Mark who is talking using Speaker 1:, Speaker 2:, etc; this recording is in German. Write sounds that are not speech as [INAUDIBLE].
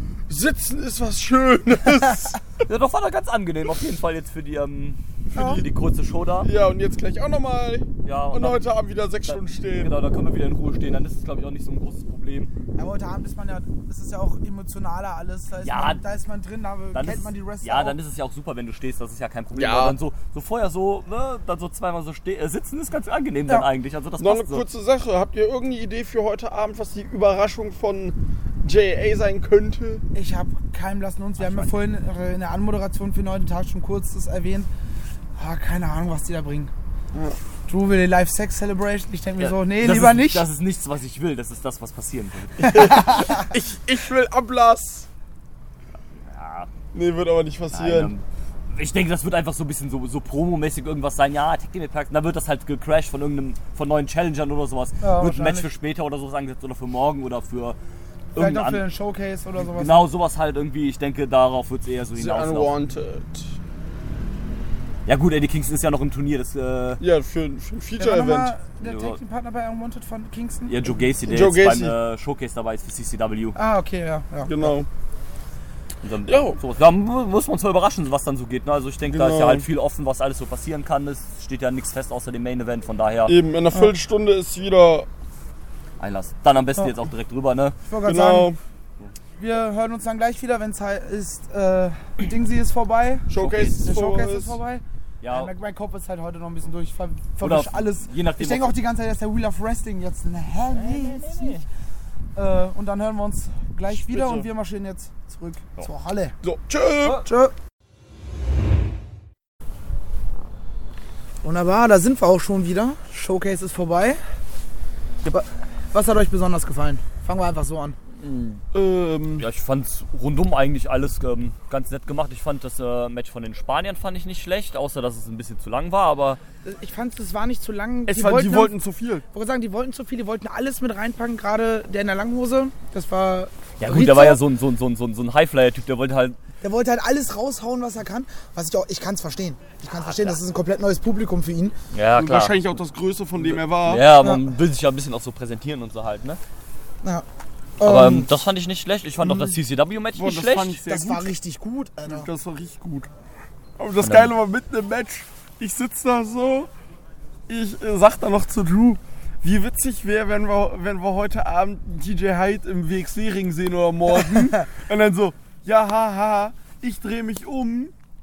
Speaker 1: sitzen ist was Schönes.
Speaker 2: Ja, doch war da ganz angenehm, auf jeden Fall jetzt für die, ähm, für
Speaker 3: Ja.
Speaker 2: die, die kurze Show da.
Speaker 1: [LAUGHS] ja, und jetzt gleich auch nochmal.
Speaker 2: Ja,
Speaker 1: Und
Speaker 2: dann-
Speaker 1: heute Abend wieder sechs
Speaker 2: dann-
Speaker 1: Stunden stehen.
Speaker 2: Genau, da können wir wieder in Ruhe stehen. Dann ist es, glaube ich, auch nicht so ein großes Problem.
Speaker 3: Aber heute Abend ist man ja, es ist ja auch emotionaler alles. Da ist,
Speaker 2: Ja.
Speaker 3: man, da ist man drin, da
Speaker 2: Dann
Speaker 3: kennt
Speaker 2: ist,
Speaker 3: man die Wrestler.
Speaker 2: Ja,
Speaker 3: auch.
Speaker 2: dann ist es ja auch super, wenn du stehst. Das ist ja kein Problem.
Speaker 1: Ja.
Speaker 2: Aber dann so, so vorher so, ne, dann so zweimal so ste äh, sitzen ist ganz angenehm dann
Speaker 3: Ja.
Speaker 2: eigentlich. Also das
Speaker 1: Noch eine
Speaker 2: passt so.
Speaker 1: kurze Sache. Habt ihr irgendeine Idee für heute Abend, was die Überraschung von JA sein könnte?
Speaker 3: Ich habe keinem lassen uns. Wir haben ja vorhin äh, in der Anmoderation für den neunten Tag schon kurz das erwähnt. Ah, keine Ahnung, was die da bringen. Drew will die Live-Sex-Celebration. Ich denke mir
Speaker 2: Ja,
Speaker 3: so, nee,
Speaker 2: das
Speaker 3: lieber
Speaker 2: ist,
Speaker 3: nicht.
Speaker 2: Das ist nichts, was ich will. Das ist das, was passieren wird.
Speaker 1: Ich, ich will Ablass. Nee, wird aber nicht passieren.
Speaker 2: Nein, ähm, ich denke, das wird einfach so ein bisschen so, so promomäßig irgendwas sein. Ja, Tag Team Impact. Dann wird das halt gecrashed von irgendeinem, von neuen Challengern oder sowas.
Speaker 3: Ja,
Speaker 2: wird ein Match
Speaker 3: wahrscheinlich.
Speaker 2: für später oder sowas angesetzt oder für morgen oder für
Speaker 3: Vielleicht
Speaker 2: irgendein
Speaker 3: auch für
Speaker 2: an-
Speaker 3: den Showcase oder sowas.
Speaker 2: Genau sowas halt irgendwie. Ich denke, darauf wird es eher so
Speaker 1: The
Speaker 2: hinauslaufen.
Speaker 1: Unwanted.
Speaker 2: Ja gut, Eddie Kingston ist ja noch im Turnier. Das, äh,
Speaker 1: Ja, für, für ein
Speaker 3: Der war noch
Speaker 1: Feature-Event.
Speaker 3: mal Der
Speaker 2: Ja.
Speaker 3: Tag Team Partner bei Unwanted von Kingston?
Speaker 2: ja, Joe Gacy, der
Speaker 1: Joe
Speaker 2: jetzt
Speaker 1: Gacy.
Speaker 2: beim äh, Showcase dabei ist für CCW.
Speaker 3: Ah, okay, ja. ja.
Speaker 1: Genau.
Speaker 2: Und dann,
Speaker 1: Jo.
Speaker 2: sowas. Da mu- muss man zwar überraschen, was dann so geht. Ne? Also ich denke, da ist ja
Speaker 1: Genau.
Speaker 2: halt viel offen, was alles so passieren kann. Es steht ja nichts fest außer dem Main Event, von daher
Speaker 1: Eben, in einer Viertelstunde ist wieder.
Speaker 2: Einlass. Dann am besten
Speaker 3: Ja.
Speaker 2: jetzt auch direkt rüber, ne?
Speaker 3: Ich wollte gerade
Speaker 1: Genau.
Speaker 3: sagen, wir hören uns dann gleich wieder, wenn es halt ist, äh, Dingsy ist vorbei.
Speaker 1: Showcase
Speaker 2: Showcase.
Speaker 1: ist
Speaker 3: Der Showcase
Speaker 1: vorbei.
Speaker 3: ist vorbei.
Speaker 2: Ja,
Speaker 3: Mein, mein Kopf ist halt heute noch ein bisschen durch. Ich ver
Speaker 2: Oder
Speaker 3: verwisch alles.
Speaker 2: je nachdem,
Speaker 3: ich denke
Speaker 2: ob-
Speaker 3: auch die ganze Zeit, dass der Wheel of Wrestling jetzt. Na, hä? Nee, jetzt nicht. Äh, und dann hören wir uns gleich wieder
Speaker 1: Spitze.
Speaker 3: und wir marschieren jetzt zurück zur Halle.
Speaker 1: So, tschüss.
Speaker 2: Oh.
Speaker 3: Tschö. Wunderbar, da sind wir auch schon wieder. Showcase ist vorbei. Wa- Was hat euch besonders gefallen? Fangen wir einfach so an.
Speaker 1: Ähm,
Speaker 2: ja ich fand rundum eigentlich alles ähm, ganz nett gemacht. Ich fand das äh, Match von den Spaniern fand ich nicht schlecht, außer dass es ein bisschen zu lang war, aber
Speaker 3: Ich fand, es war nicht zu lang.
Speaker 1: es war, die wollten zu viel.
Speaker 3: Ich wollte sagen, die wollten zu viel, die wollten alles mit reinpacken, gerade der in der Langhose. Das war.
Speaker 2: ja gut,
Speaker 3: Rizzo.
Speaker 2: da war ja so ein, so ein, so ein, so ein- so ein Highflyer-Typ, der wollte halt
Speaker 3: Der wollte halt alles raushauen, was er kann. Was ich auch. Ich kann es verstehen. Ich kann es verstehen, das ist ein komplett neues Publikum für ihn.
Speaker 2: ja,
Speaker 1: Und
Speaker 2: klar.
Speaker 1: wahrscheinlich auch das Größte, von dem er war.
Speaker 2: Ja, man will sich ja ein bisschen auch so präsentieren und so halt, ne?
Speaker 3: Ja. Hm.
Speaker 2: Aber
Speaker 3: Ähm,
Speaker 2: ähm, das fand ich nicht schlecht. Ich fand auch das CCW-Match
Speaker 1: Boah,
Speaker 2: nicht
Speaker 1: das
Speaker 2: schlecht.
Speaker 1: fand ich sehr
Speaker 3: das
Speaker 1: gut.
Speaker 3: war richtig gut, Alter.
Speaker 1: das war richtig gut. Aber das Geile war mitten im Match. Ich sitze da so. Ich äh, sag da noch zu Drew, wie witzig wäre, wenn wir, wenn wir heute Abend DJ Hyde im WXW-Ring sehen oder morgen. Und dann so, ja, haha, ich drehe mich um.